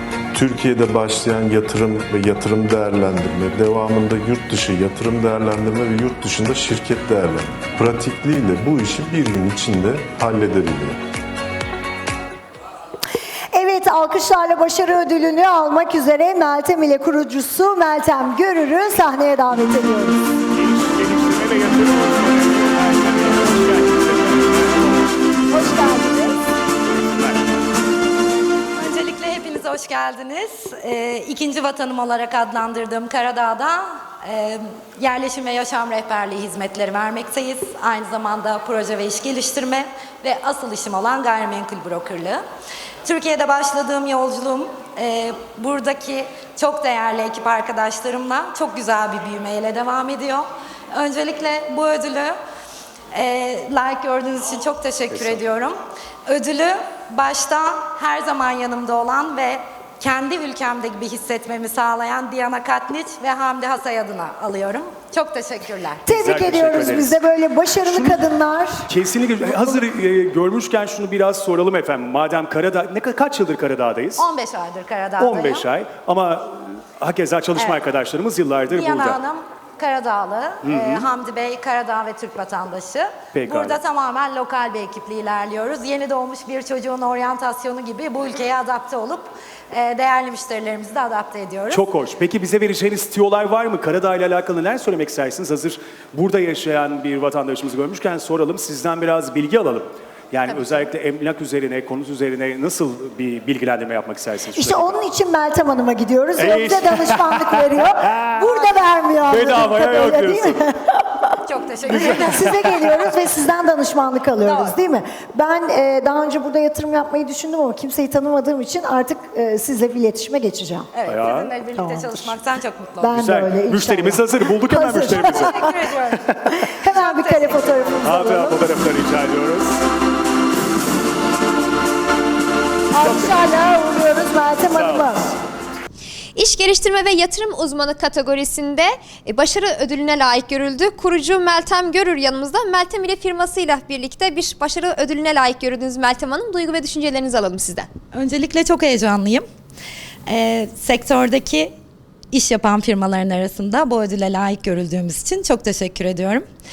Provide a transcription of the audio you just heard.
Türkiye'de başlayan yatırım ve yatırım değerlendirme, devamında yurt dışı yatırım değerlendirme ve yurt dışında şirket değerlendirme. Pratikliğiyle bu işi bir gün içinde halledebiliyor. Evet alkışlarla başarı ödülünü almak üzere Meltem ile kurucusu Meltem Görür'ü sahneye davet ediyoruz. Geliştirme ve yatırım Hoş geldiniz. Öncelikle hepinize hoş geldiniz. Ee, ikinci vatanım olarak adlandırdığım Karadağ'da e, yerleşim ve yaşam rehberliği hizmetleri vermekteyiz. Aynı zamanda proje ve iş geliştirme ve asıl işim olan gayrimenkul brokerlığı. Türkiye'de başladığım yolculuğum e, buradaki çok değerli ekip arkadaşlarımla çok güzel bir büyümeyle devam ediyor. Öncelikle bu ödülü e, layık gördüğünüz için çok teşekkür ediyorum. Ödülü başta her zaman yanımda olan ve kendi ülkemde gibi hissetmemi sağlayan Diana Katniç ve Hamdi Hasay adına alıyorum. Çok teşekkürler. Tebrik teşekkür ediyoruz ederiz. biz de böyle başarılı kadınlar. Kesinlikle. Hazır e, görmüşken şunu biraz soralım efendim. Madem Karadağ, ne ka- kaç yıldır Karadağ'dayız? 15 aydır Karadağ'dayım. 15 ay. Ama hakeza çalışma Evet. arkadaşlarımız yıllardır Diana burada. Hanım Karadağlı, e, Hamdi Bey Karadağ ve Türk vatandaşı. Pekala. Burada tamamen lokal bir ekiple ilerliyoruz. Yeni doğmuş bir çocuğun oryantasyonu gibi bu ülkeye adapte olup e, değerli müşterilerimizi de adapte ediyoruz. Çok hoş. Peki bize vereceğiniz tiyolar var mı? Karadağ ile alakalı neler söylemek istersiniz? Hazır burada yaşayan bir vatandaşımızı görmüşken soralım. Sizden biraz bilgi alalım. Yani Tabii özellikle emlak üzerine, konut üzerine nasıl bir bilgilendirme yapmak istersiniz? İşte Şurada. onun için Meltem Hanım'a gidiyoruz. O Evet. bize danışmanlık veriyor. Burada vermiyor Bedavaya yok diyorsun. Çok teşekkür ederim. Size geliyoruz ve sizden danışmanlık alıyoruz Doğru. değil mi? Ben e, daha önce burada yatırım yapmayı düşündüm ama kimseyi tanımadığım için artık e, sizle bir iletişime geçeceğim. Evet, Ya. sizinle birlikte Tamamdır. çalışmaktan çok mutlu oldum. Ben Güzel. de öyle inşallah. Müşterimiz hazır. Bulduk hemen Hazır. müşterimizi. Teşekkür ediyorum. Hemen bir kare fotoğrafımızı Hatıra alalım. fotoğrafları rica ediyoruz. Alkışlarla uğurluyoruz Meltem. Hanım'ı. İş geliştirme ve yatırım uzmanı kategorisinde e, başarı ödülüne layık görüldü. Kurucu Meltem Görür yanımızda. Meltem ile firmasıyla birlikte bir başarı ödülüne layık görüldünüz Meltem Hanım. Duygu ve düşüncelerinizi alalım sizden. Öncelikle çok heyecanlıyım. Ee, sektördeki iş yapan firmaların arasında bu ödüle layık görüldüğümüz için çok teşekkür ediyorum.